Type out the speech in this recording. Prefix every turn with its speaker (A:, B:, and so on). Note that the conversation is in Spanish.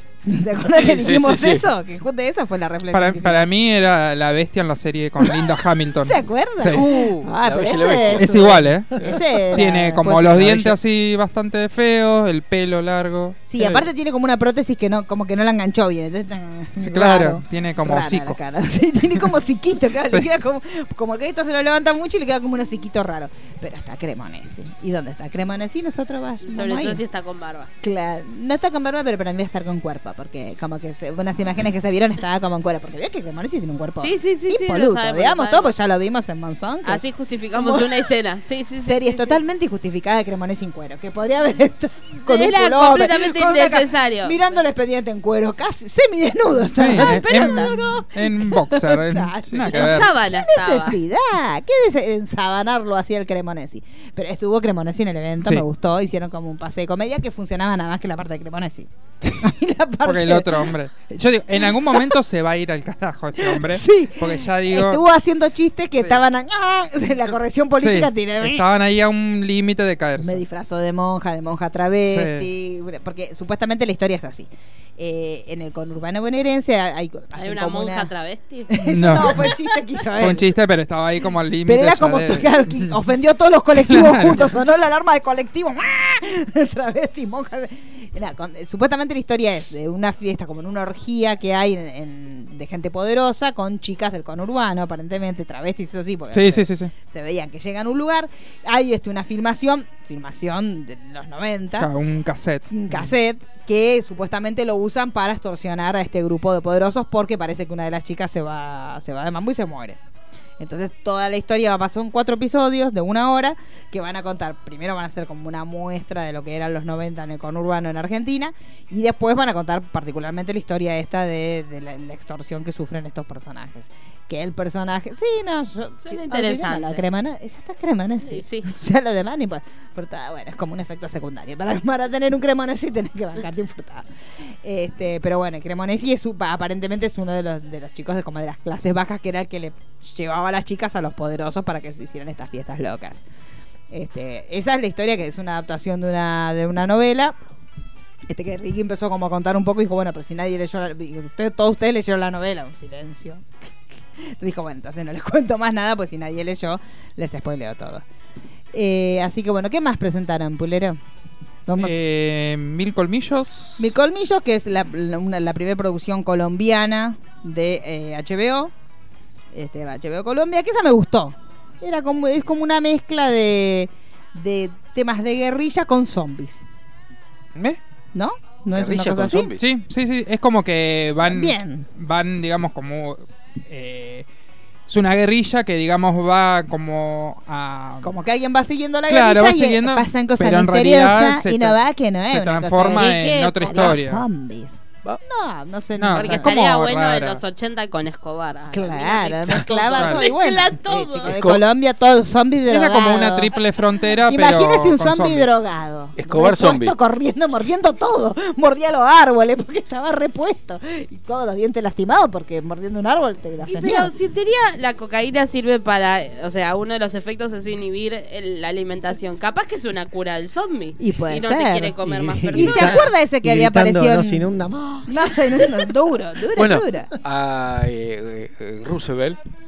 A: ¿Se acuerda que
B: Sí, sí,
A: dijimos
B: sí, sí.
A: eso? Que justo esa fue la reflexión.
C: Para,
A: que hicimos.
C: para mí era la bestia en la serie con Linda Hamilton.
A: ¿Se acuerda?
C: Sí.
A: Ah,
B: la
A: pero
B: Bella y la
A: ese
B: Bestia.
C: Es igual, ¿eh?
A: Ese era-
C: Tiene como
A: pues,
C: los
A: la
C: dientes
A: Bella-
C: así bastante feos, el pelo largo.
A: Sí, aparte tiene como una prótesis que no, como que no la enganchó bien. entonces,
C: Sí,
A: raro.
C: claro, tiene como
A: Rara la
C: hocico.
A: cara. Sí, tiene como hociquito, claro, le
C: Sí.
A: queda como, como que esto se lo levanta mucho y le queda como un hociquito raro. Pero está Cremonesi. ¿Y dónde está Cremonesi? Nosotros vamos
D: Sobre
A: ahí.
D: todo si está con barba.
A: Claro, no está con barba, pero para mí va a estar con cuerpo, porque como que se- unas imágenes que se vieron estaba como en cuerpo, porque veo que Cremonesi tiene un cuerpo
D: Sí, sí, sí, sí, lo
A: impoluto,
D: sabemos, lo
A: digamos todo,
D: sabemos.
A: pues ya lo vimos en Monzón. que
D: Así justificamos una escena. Sí, sí, sí.
A: series
D: sí, sí.
A: totalmente injustificadas de Cremones sin cuero, que podría haber esto con
D: Era
A: un pullover,
D: completamente
A: con una ca-
D: innecesario.
A: Mirando el expediente en cuero, casi semidesnudo.
C: Sí, eh,
A: ¿sabes?
C: en,
A: Pero
C: en-
A: Ah, no, no.
C: en boxer. en-
A: Claro.
C: nada que
D: En
C: ver.
D: sábana
A: ¿Qué
D: estaba.
A: necesidad? ¿Qué des- ensabanarlo así el Cremonesi? Pero estuvo Cremonesi en el evento,
C: Sí.
A: me gustó, hicieron como un pase de comedia que funcionaba nada más que la parte de Cremonesi. Y la parte
C: Porque el otro hombre. Yo digo, en algún momento se va a ir al carajo este hombre.
A: Sí.
C: Porque ya digo.
A: Estuvo haciendo chistes que
C: Sí.
A: estaban... a- ¡Ah! La corrección
C: sí,
A: política tiene...
C: estaban ahí a un límite de caerse.
A: Me disfrazó de monja, de monja travesti, bueno, porque supuestamente la historia es así. Eh, en el conurbano bonaerense hay,
D: ¿Hay
A: hacen
D: una
A: como
D: monja travesti?
A: Eso
C: No.
A: no. fue el chiste que hizo
C: Fue un
A: él.
C: chiste, pero estaba ahí como al límite.
A: Pero era
C: ya
A: como,
C: de-
A: claro, que ofendió a todos los colectivos
C: Claro.
A: juntos, sonó la alarma de colectivo, ¡ah! travesti, monja. Era con- eh, supuestamente la historia es de una fiesta, como en una orgía que hay en- en- de gente poderosa con chicas del conurbano, aparentemente, travestis, eso sí. Porque
C: Sí, sí, sí. sí.
A: se veían que llegan a un lugar, hay este, una filmación, filmación de los 90,
C: Claro, un cassette.
A: un cassette, que supuestamente lo usan para extorsionar a este grupo de poderosos porque parece que una de las chicas se va, se va de mambo y se muere. Entonces toda la historia va a pasar en cuatro episodios de una hora que van a contar. Primero van a ser como una muestra de lo que eran los 90 en el conurbano en Argentina y después van a contar particularmente la historia esta de, de la, la extorsión que sufren estos personajes. Que el personaje... Sí, no, yo... sí,
D: interesante.
A: La crema, ¿no? Esa está crema, ¿no? Sí.
D: Sí, sí.
A: Ya lo demás ni por, furtada, bueno, es como un efecto secundario. Para, para tener un Cremonesi tenés que bancarte un furtado. Este, pero bueno, el Cremonesi es, un- aparentemente es uno de los, de los chicos de como de las clases bajas que era el que le llevaba a las chicas a los poderosos para que se hicieran estas fiestas locas. Este, esa es la historia que es una adaptación de una, de una novela. Este que Ricky empezó como a contar un poco y dijo, bueno, pero si nadie leyó la, dijo, "Usted- todos ustedes leyeron la novela, un silencio. Dijo, bueno, entonces no les cuento más nada, pues si nadie leyó, les spoileo todo. Eh, así que bueno, ¿qué más presentaron, Pulero? Vamos.
C: Eh, Mil colmillos.
A: Mi Colmillos, que es la, la- una- la primera producción colombiana de eh, HBO, este, HBO Colombia, que esa me gustó. Era como, es como una mezcla de, de temas de guerrilla con zombies,
C: ¿Me?
A: ¿no? ¿No es una
B: Guerrilla
A: cosa
B: con
A: así?
B: zombies.
C: Sí, sí, sí. Es como que van.
A: Bien.
C: Van, digamos, como. eh, es una guerrilla que, digamos, va como a.
A: Como que alguien va siguiendo la
C: Claro,
A: guerrilla
C: va
A: y
C: siguiendo,
A: eh, pasan cosas
C: pero en realidad
A: misteriosas
C: se
A: y no
C: tra-
A: va que no es
C: se
A: una cosa
C: transforma
A: de-
C: en
A: ¿Qué?
C: otra
A: Los
C: historia.
A: zombies.
B: Va.
A: No, no sé.
C: No,
A: no
C: o
D: Porque
C: sea,
A: sé.
C: ¿cómo
D: estaría bueno de
C: rara?
D: los 80 con Escobar. Ah,
A: Claro,
D: mira,
A: mezclaba todo
C: Claro.
A: y bueno.
D: Mezcla
A: sí,
D: todo.
A: chico, de
B: Esco-
A: Colombia todos zombies drogados.
C: Era como una triple frontera, pero.
A: Imagínese
C: con
A: un zombie
C: zombies.
A: drogado.
B: Escobar
A: repuesto,
B: zombie.
A: corriendo, mordiendo todo. Mordía los árboles porque estaba repuesto. Y todos los dientes lastimados porque mordiendo un árbol te
D: Y
A: haces
D: pero
A: miedo.
D: si teoría la cocaína sirve para, o sea, uno de los efectos es inhibir el- la alimentación. Capaz que es una cura del zombie.
A: Y puede
D: no
A: ser.
D: te quiere comer más
E: Y-
A: ¿Y se
D: personas.
A: acuerda ese que había aparecido?
E: "Ah, No se
A: en-
E: inunda más.
A: No, se inunda. Duro, duro,
B: Bueno,
A: duro.
B: a eh, eh, Roosevelt,